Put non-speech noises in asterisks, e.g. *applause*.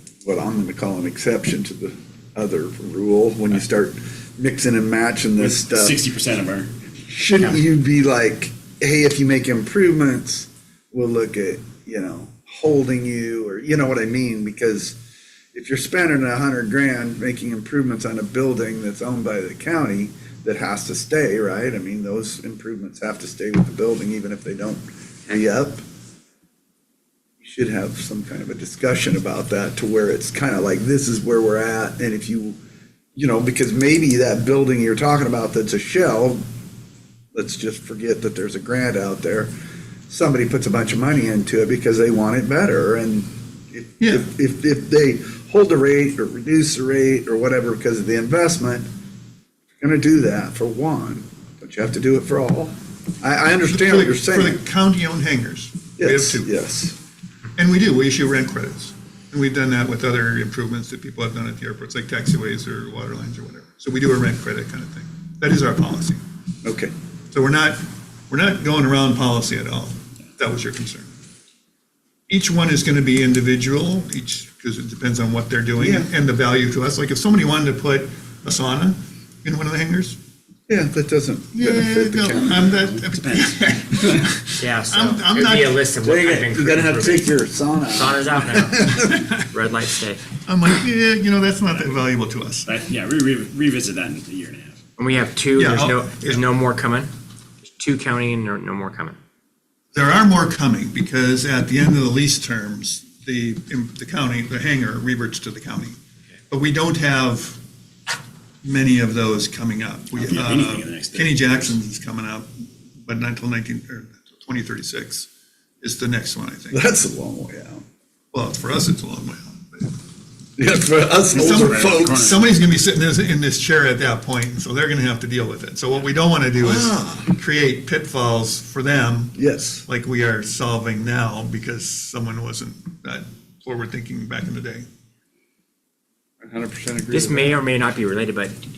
what I'm going to call an exception to the other rule, when you Uh, start mixing and matching this stuff, Sixty percent of our, shouldn't you be like, hey, if you make improvements, we'll look at, you know, holding you, or, you know what I mean? Because if you're spending a hundred grand making improvements on a building that's owned by the county, that has to stay, right? I mean, those improvements have to stay with the building, even if they don't re-up. You should have some kind of a discussion about that to where it's kind of like, this is where we're at, and if you, you know, because maybe that building you're talking about that's a shell, let's just forget that there's a grant out there. Somebody puts a bunch of money into it because they want it better, and if, Yeah. if, if- if they hold the rate or reduce the rate or whatever because of the investment, if you're gonna do that for one, don't you have to do it for all? I, I understand For what the- you're saying. For the county-owned hangars. We have Yes, two. yes. And we do, we issue rent credits. And we've done that with other improvements that people have done at the airports, like taxiways or water lines or whatever. So we do a rent credit kind of thing. That is our policy. Okay. So we're not, we're not going around policy at all. if That was your concern. Each one is going to be individual, each, because it depends on what they're doing Yeah. and the value to us. Like if somebody wanted to put a sauna in one of the hangars, Yeah, that doesn't yeah, benefit the no, county. I'm that. Depends. Yeah, so I'm- I'm there'd be a not- list of what Dang kind of it, You're gonna have to take improvements. your sauna out. Sauna's out now. *laughs* Red light stay. *laughs* I'm like, yeah, you know, that's not that valuable to us. But yeah, we re- revisit that in a year and a half. And we have two, Yeah, there's I'll- no, there's no more coming. There's two counting and no, no more coming. There are more coming because at the end of the lease terms, the, the county, the hangar reverts to the county. But we don't have many of those coming up. We, Yeah, anything in the uh, next Kenny Jackson's is coming up, but not until nineteen, or twenty thirty-six is the next one, I think. That's a long way out. Well, for us, it's a long way out. but- Yeah, for us And some- older folks. Somebody's gonna be sitting this- in this chair at that point, and so they're gonna have to deal with it. So what we don't wanna do Ah. is create pitfalls for them Yes, like we are solving now because someone wasn't that forward-thinking back in the day. hundred percent agree. This with that. may or may not be related, but